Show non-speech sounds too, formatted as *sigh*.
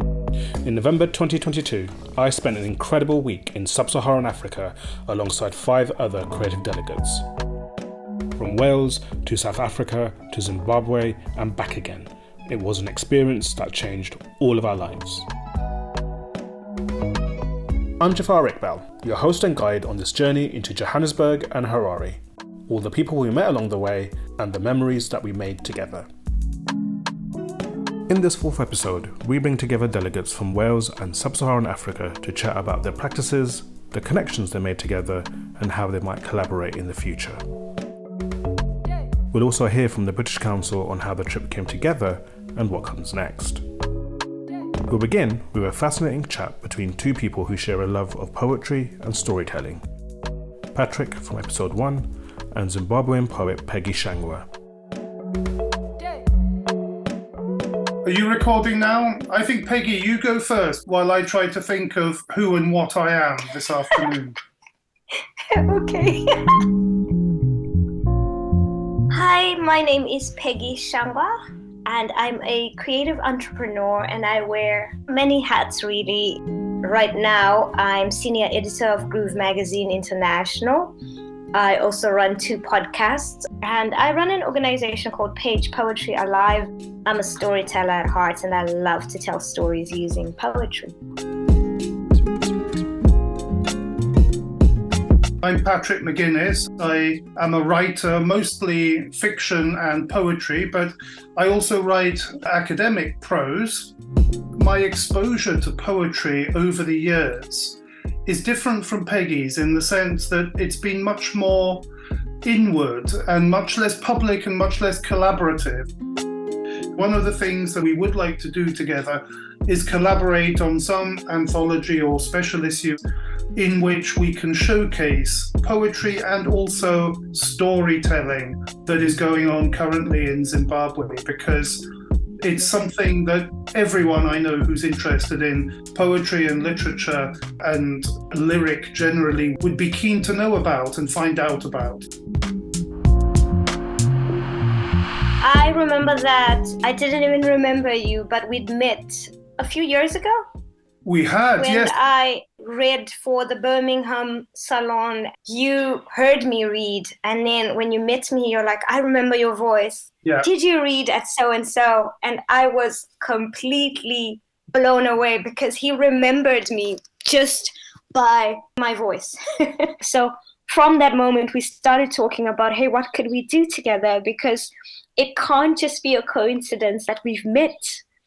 In November 2022, I spent an incredible week in sub Saharan Africa alongside five other creative delegates. From Wales to South Africa to Zimbabwe and back again, it was an experience that changed all of our lives. I'm Jafar Iqbal, your host and guide on this journey into Johannesburg and Harare, all the people we met along the way, and the memories that we made together. In this fourth episode, we bring together delegates from Wales and Sub Saharan Africa to chat about their practices, the connections they made together, and how they might collaborate in the future. We'll also hear from the British Council on how the trip came together and what comes next. We'll begin with a fascinating chat between two people who share a love of poetry and storytelling Patrick from episode 1 and Zimbabwean poet Peggie Shangwa. Are you recording now? I think, Peggie, you go first while I try to think of who and what I am this afternoon. *laughs* okay. Hi, my name is Peggie Shangwa, and I'm a creative entrepreneur, and I wear many hats really. Right now, I'm senior editor of Groove Magazine International I also run two podcasts and I run an organization called Page Poetry Alive. I'm a storyteller at heart and I love to tell stories using poetry. I'm Patrick McGuinness. I am a writer, mostly fiction and poetry, but I also write academic prose. My exposure to poetry over the years is different from Peggie's in the sense that it's been much more inward and much less public and much less collaborative. One of the things that we would like to do together is collaborate on some anthology or special issue in which we can showcase poetry and also storytelling that is going on currently in Zimbabwe because it's something that everyone I know who's interested in poetry and literature and lyric generally would be keen to know about and find out about. I remember that I didn't even remember you, but we'd met a few years ago. We had, when yes. I read for the Birmingham Salon, you heard me read. And then when you met me, you're like, I remember your voice. Yeah. Did you read at so and so? And I was completely blown away because he remembered me just by my voice. *laughs* so from that moment, we started talking about, hey, what could we do together? Because it can't just be a coincidence that we've met